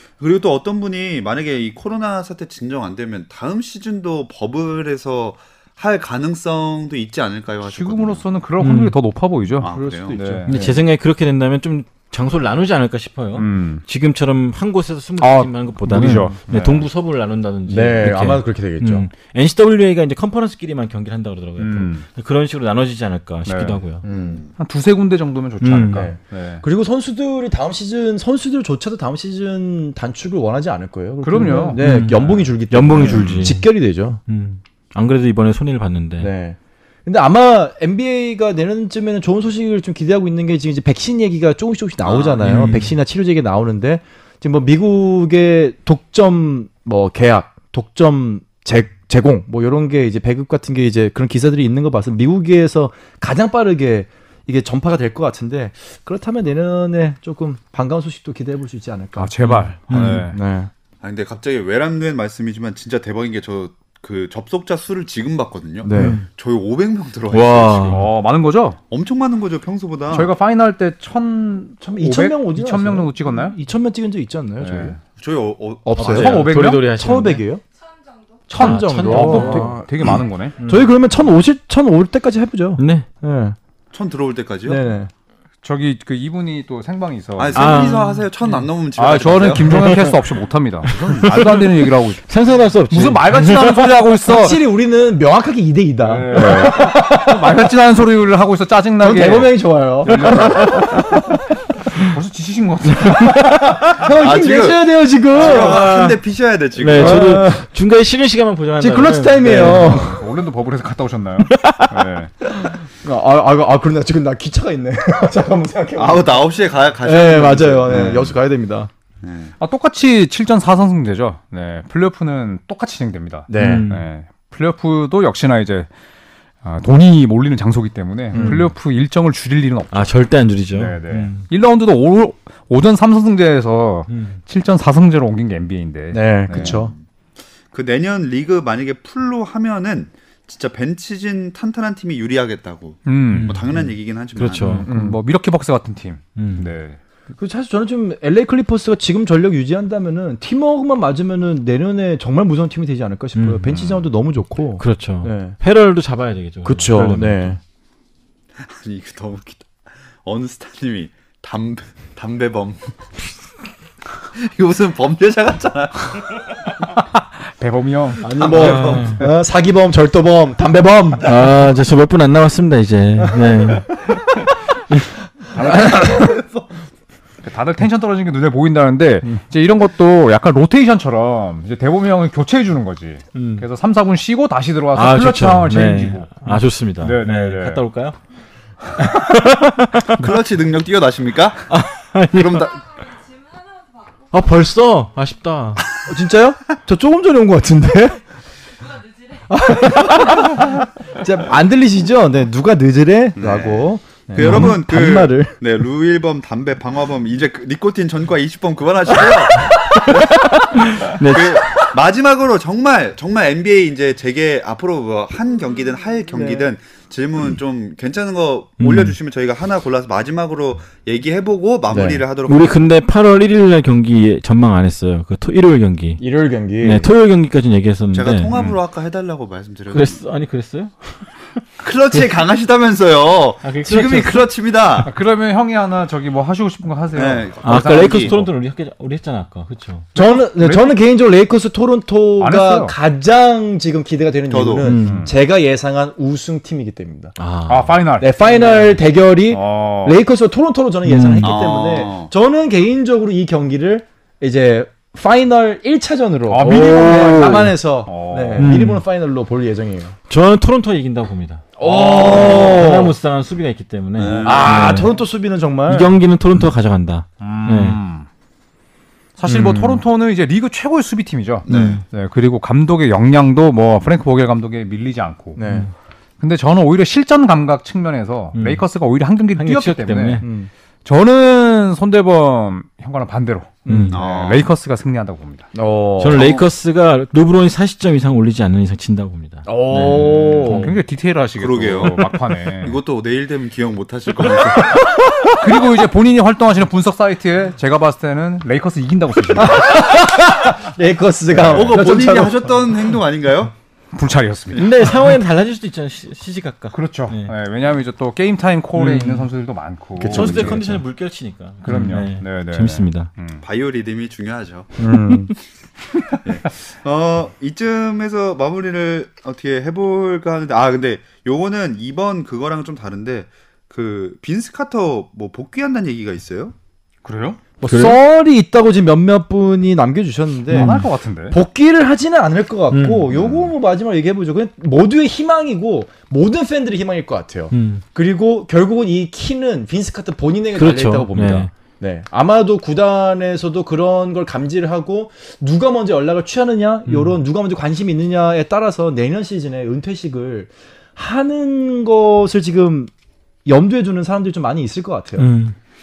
그리고 또 어떤 분이 만약에 이 코로나 사태 진정 안 되면 다음 시즌도 버블에서 할 가능성도 있지 않을까요? 하셨거든요. 지금으로서는 그럴 확률이 음. 더 높아 보이죠. 아, 그럴 그래요? 수도 있죠. 네. 근데 제 생각에 그렇게 된다면 좀 장소를 나누지 않을까 싶어요. 음. 지금처럼 한 곳에서 스무 아, 팀 하는 것보다는 무리죠. 네, 네. 동부 서부를 나눈다든지 예. 이렇게. 네, 그렇게 되겠죠. 음, NCWA가 이제 컨퍼런스끼리만 경기를 한다 그러더라고요. 음. 그런 식으로 나눠지지 않을까 싶기도 네. 하고요. 음. 한 두세 군데 정도면 좋지 음. 않을까. 네. 네. 그리고 선수들이 다음 시즌 선수들조차도 다음 시즌 단축을 원하지 않을 거예요. 그렇게 그럼요. 되면, 네, 음. 연봉이 줄기 때문에 연봉이 줄지. 직결이 되죠. 음. 안 그래도 이번에 손해를 봤는데. 네. 근데 아마 NBA가 내년 쯤에는 좋은 소식을 좀 기대하고 있는 게 지금 이제 백신 얘기가 조금씩 조금씩 나오잖아요. 아, 네. 음. 백신이나 치료제 얘기 나오는데 지금 뭐 미국의 독점 뭐 계약, 독점 제, 공뭐 이런 게 이제 배급 같은 게 이제 그런 기사들이 있는 거 봐서 미국에서 가장 빠르게 이게 전파가 될 것 같은데 그렇다면 내년에 조금 반가운 소식도 기대해 볼 수 있지 않을까. 아 제발. 네. 네. 아 근데 갑자기 외람된 말씀이지만 진짜 대박인 게 저 그 접속자 수를 지금 봤거든요. 네. 저희 500명 들어와 와. 있어요. 지금. 어 많은 거죠? 엄청 많은 거죠 평소보다. 저희가 파이널 때1,000 아. 2,000명 오지 2,000명 정도 찍었나요? 2,000명 찍은 적 있지 않나요, 저희? 네. 저희 어, 어, 없어요. 아, 네. 처음 500명? 도리도리 하시는 1,500이에요? 천 정도? 아, 1,000 천 정도. 정도. 어, 되게- 되게, 되게 많은 거네. 저희 그러면 1,050, 1,050 때까지 해보죠. 네. 네. 천 들어올 때까지요? 네네. 저기 그 이분이 또 생방이 있어. 아니 세분이서 하세요. 천 안 넘으면 집에 아, 저는 가실까요? 김종현 캐스터 없이 못합니다. 무슨 말도 안 되는 얘기를 하고 있어. 상상할 수 없지. 무슨 말 같지도 않은 소리 하고 있어. 확실히 우리는 명확하게 2대 2다. 네. 말 같지도 않은 소리를 하고 있어. 저는 짜증나게. 네. 대범형이 좋아요. 벌써 지치신 것 같아요. 형, 아, 힘 지금- 내셔야 돼요, 지금. 아, 한대 피셔야 돼 지금. 네, 저도 중간에 쉬는 시간만 보장한다. 지금 클러치 타임이에요. 올랜도 버블에서 갔다 오셨나요? 네. 아, 아, 아, 그러네. 지금 나 기차가 있네. 잠깐만 생각해봐. 아우 나 9시에 가야 가셔야 네, 돼요, 이제. 맞아요. 네, 여수 가야 됩니다. 아, 똑같이 7전 4선승 되죠. 네. 플레이오프는 똑같이 진행됩니다. 네. 음. 네. 플레이오프도 역시나 이제 아, 돈이 몰리는 장소기 때문에 플레이오프 일정을 줄일 일은 없죠. 아, 절대 안 줄이죠. 네, 네. 음. 1라운드도 오, 오전 3선승제에서 음. 7전 4승제로 옮긴 게 NBA인데. 네, 그쵸. 그 내년 리그 만약에 풀로 하면은 진짜 벤치진 탄탄한 팀이 유리하겠다고. 음. 뭐 당연한 얘기긴 하지만. 그렇죠. 음, 뭐 미러키 벅스 같은 팀. 음. 네. 그 사실 저는 좀 LA 클리퍼스가 지금 전력 유지한다면은 팀워크만 맞으면은 내년에 정말 무서운 팀이 되지 않을까 싶어요. 음. 벤치 자원도 너무 좋고. 그렇죠. 네. 페럴도 잡아야 되겠죠. 그쵸. 그러려면. 네. 아니 이거 너무 웃기다. 언스타님이 담배 담배범. 이거 무슨 범죄자 같잖아. 배범이 형. 아니 뭐 어, 사기범, 절도범, 담배범. 아, 저 몇 분 안 남았습니다, 이제. 네. 다들 텐션 떨어지는 게 눈에 보인다는데 음. 이제 이런 것도 약간 로테이션처럼 이제 대범이 형을 교체해 주는 거지. 음. 그래서 3, 4분 쉬고 다시 들어와서 아, 클러치 좋죠. 상황을 네. 책임지고. 아, 좋습니다. 어, 네, 네, 네. 갔다 올까요? 클러치 능력 뛰어나십니까? 그럼 다 아, 그럼 질문 하나만 더 받고 아, 벌써? 아쉽다. 어, 진짜요? 저 조금 전에 온 것 같은데. 누가 늦으래? 진짜 안 들리시죠? 네, 누가 늦으래라고. 네. 그 음, 여러분 그 반말을. 네, 루일범 담배 방화범 이제 그 니코틴 전과 20범 그만하시고요. 네. 그 마지막으로 정말 정말 NBA 이제 제게 앞으로 뭐 한 경기든 할 경기든 질문 좀 괜찮은 거 올려주시면 저희가 하나 골라서 마지막으로 얘기해보고 마무리를 하도록 우리 근데 8월 1일날 경기 전망 안 했어요. 그 토, 일요일 경기. 일요일 경기. 예. 네, 토요일 경기까지는 얘기했었는데. 제가 통합으로 아까 해달라고 말씀드렸는데 네. 그랬어? 아니 그랬어요? 클러치에 강하시다면서요. 아, 그게 지금이 클러치입니다. 아, 그러면 형이 하나 저기 뭐 하시고 싶은 거 하세요. 네. 아, 아까 상황이- 레이커스 토론토는 우리, 했- 우리 했잖아 아까. 그렇죠. 저는 네, 저는 개인적으로 레이커스 안 토론토가 했어요. 가장 지금 기대가 되는 저도. 이유는 음. 제가 예상한 우승 팀이기 때문입니다. 아 파이널. 네, 파이널 대결이 어. 레이커스와 토론토로 저는 음. 예상했기 아. 때문에 저는 개인적으로 이 경기를 이제 파이널 1차전으로 네, 아, 미리 보는 거야. 감안해서 어. 네, 음. 미리 보는 파이널로 볼 예정이에요. 저는 토론토가 이긴다고 봅니다. 하나무쌍한 수비가 있기 때문에 아, 네. 토론토 수비는 정말 이 경기는 토론토가 가져간다. 네. 음. 사실 뭐 토론토는 이제 리그 최고의 수비팀이죠. 네. 네, 그리고 감독의 역량도 뭐 프랭크 보겔 감독에 밀리지 않고. 네. 근데 저는 오히려 실전 감각 측면에서 음. 레이커스가 오히려 한 경기를 한 뛰었기 경기 때문에, 때문에. 음. 저는 손대범 형과는 반대로 음. 네, 아. 레이커스가 승리한다고 봅니다. 어. 저는 레이커스가 르브론이 40점 이상 올리지 않는 이상 진다고 봅니다. 어. 오. 네. 굉장히 디테일하시게 그러게요. 또 막판에. 이것도 내일 되면 기억 못 하실 거면서 그리고 이제 본인이 활동하시는 분석 사이트에 제가 봤을 때는 레이커스 이긴다고 쓰십니다. 레이커스가 오거 본인이 결정타로- 하셨던 행동 아닌가요? 불찰이었습니다. 근데 상황이 달라질 수도 있잖아요. 시- 시시각각. 그렇죠. 네. 음. 네, 왜냐하면 이제 또 게임 타임 콜에 있는 선수들도 많고. 선수들 그렇죠. 컨디션을 물결치니까. 그럼요. 네. 네, 네. 재밌습니다. 바이오 리듬이 중요하죠. 음. 어 이쯤에서 마무리를 어떻게 해볼까 하는데 아 근데 요거는 이번 그거랑 좀 다른데 그 빈스 카터 뭐 복귀한다는 얘기가 있어요? 그래요? 뭐 아, 그래요? 썰이 있다고 지금 몇몇 분이 음. 남겨주셨는데 안 할 네, 것 같은데. 복귀를 하지는 않을 것 같고 요거 뭐 마지막 얘기해보죠. 그냥 모두의 희망이고 모든 팬들의 희망일 것 같아요. 음. 그리고 결국은 이 키는 빈스 카터 본인에게 그렇죠. 달려있다고 봅니다. 네. 네. 아마도 구단에서도 그런 걸 감지를 하고 누가 먼저 연락을 취하느냐, 음. 요런 누가 먼저 관심이 있느냐에 따라서 내년 시즌에 은퇴식을 하는 것을 지금 염두에 두는 사람들이 좀 많이 있을 것 같아요. 음.